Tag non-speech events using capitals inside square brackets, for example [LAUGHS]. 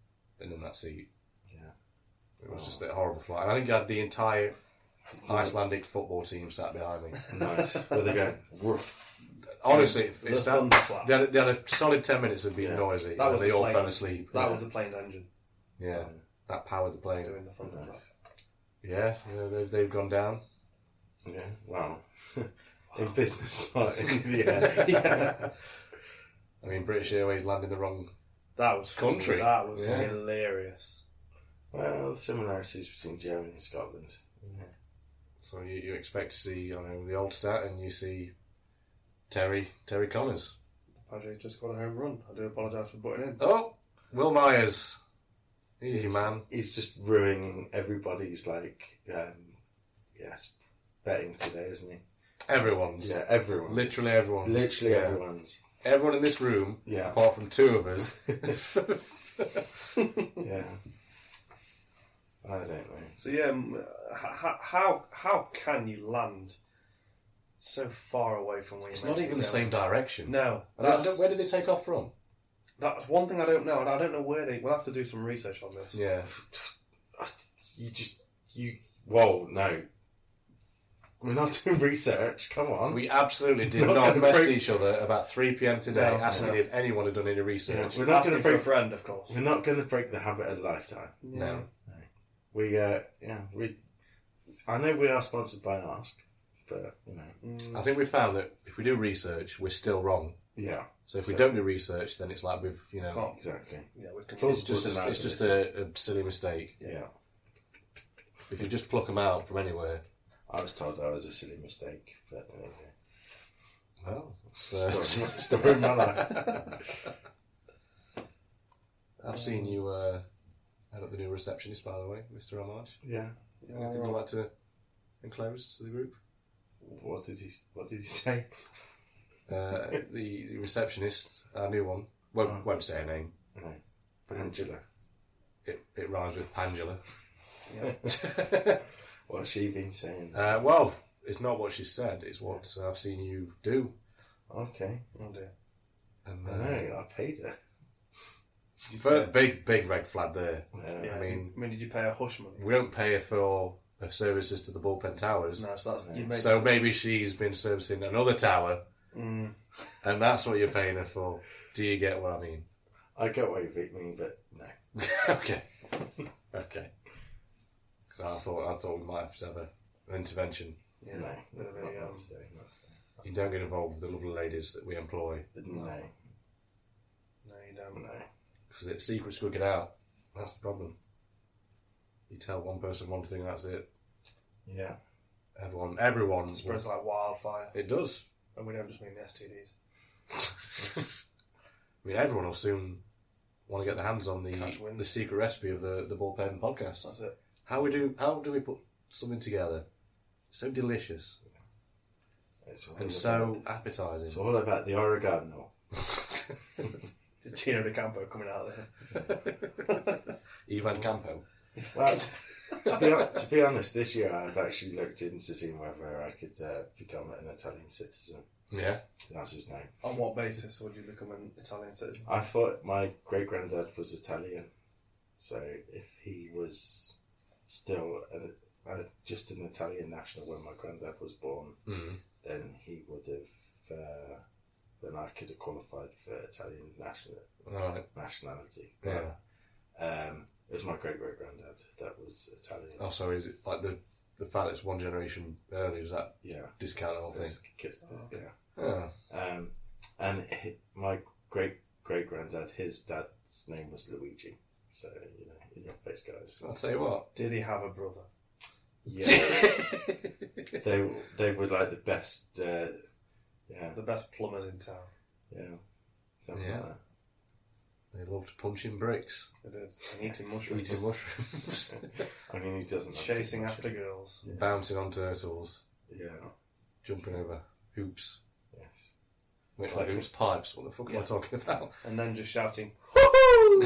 than in that seat. Yeah. It was just a horrible flight. And I think I had the entire Icelandic football team sat [LAUGHS] behind me. Nice. Where they going? Woof. Honestly, it, it The sounded. thunderclap. They had, a- they had a solid ten minutes of being Yeah. noisy, That and was they the all plane. fell asleep. That yeah. was the plane's engine [LAUGHS] yeah, Um, that powered the plane. doing the thunderclap. Nice. Yeah, yeah they've, they've gone down. Yeah. Wow. [LAUGHS] in business, [LAUGHS] not [LAUGHS] in the air. yeah. I mean, British Airways landed the wrong That was Country. That was Yeah. hilarious. [LAUGHS] Well, similarities between Germany and Scotland. So you, you expect to see, you know, the old stat, and you see Terry Terry Connors. Padre just got a home run. I do apologise for butting in. Oh, Will Myers, easy He's- man. He's just ruining everybody's like, um, yes, betting today, isn't Everyone's he? Yeah, everyone. literally everyone, Literally Yeah. everyone's. everyone in this room, Yeah. apart from two [LAUGHS] of us. Yeah. I don't know. So yeah, um, h- h- how how can you land so far away from where it's you're meant not to even be the going? same direction. No, I don't- I that's, don't- where did they take off from? that's one thing I don't know, and I don't know where they. We'll have to do some research on this. Yeah, You just you. Whoa, no. We're not [LAUGHS] doing research. Come on. we absolutely did Not not gonna mess break- each other about three p.m. today, No, asking no. if anyone had done any research. we're not Asking going to for a break. friend, of course. We're not going to break the habit of a lifetime. No, We uh, yeah. We. I know we are sponsored by Ask, but you know. I think we found that if we do research, we're still wrong. Yeah. So if we don't do research, then it's like we've you know Can't. Exactly. Yeah, we can. It's just, a, it's just a, a silly mistake. Yeah. If you just pluck them out from anywhere, I was told I was a silly mistake, but uh, there you well, it's, go. uh, [LAUGHS] Story- story of my life. [LAUGHS] I've seen you uh, head up the new receptionist, by the way, Mr. Armage. Yeah. Anything you'd like to enclose to the group? What did he? What did he [LAUGHS] say? Uh, the, the receptionist, our new one, won't, Oh. won't say her name. No. But Angela. It, it rhymes with Pangela. Yeah. [LAUGHS] What's she been saying? uh, well, it's not what she said, it's what uh, I've seen you do. Okay. Oh dear. And, I uh, know. I paid her. fir- Big, big red flag there. Uh, I mean, I mean, did you pay a hush money? we don't pay her for her services to the bullpen towers. No, so that's you made. So maybe she's been servicing another tower, Mm, and that's what you're paying her for. Do you get what I mean? [LAUGHS] I get what you mean, but no. okay, okay. Because I thought I thought we might have to have a, an intervention. yeah. No. Bit of a, not um, today. Not today. You don't get involved with the lovely ladies that we employ No. No, you don't. No. because it's secrets will get out. That's the problem. You tell one person one thing, that's it. Yeah. Everyone, everyone. It will- spreads like wildfire, It does. and we don't just mean the STDs. I mean, everyone will soon want to get their hands on the Catch wind. the secret recipe of the the bullpen podcast. That's it. How we do? How do we put something together so delicious It's all and about- so It's [LAUGHS] appetising? all about the oregano. The Gino De Campo coming out of there. Ivan Campo. Well, to be, hon- to be honest, this year I've actually looked into seeing whether I could uh, become an Italian citizen. Yeah. That's his name. On what basis would you become an Italian citizen? I thought my great granddad was Italian, so if he was still an, uh, just an Italian national when my granddad was born, Mm. then he would have. Uh, then I could have qualified for Italian national All right. nationality. Yeah. Um, it was my great great granddad that was Italian. Oh, so is it like the the fact that it's one generation earlier? Does that Yeah, discount the whole it thing? was kid- yeah. Yeah. Um, and hi my great great granddad, his dad's name was Luigi. So you know, in your face, guys. I'll tell you what. Did he have a brother? [LAUGHS] Yeah, they they were like the best. Uh, yeah, The best plumbers in town. yeah, something Yeah. like that. they love to punch in bricks, They did. And eating mushrooms. eating mushrooms, [LAUGHS] I mean, he doesn't have Chasing much- after girls. bouncing on turtles, Yeah, jumping over hoops. yes. Wait, like hoops pipes. What the fuck am I talking about? And then just shouting,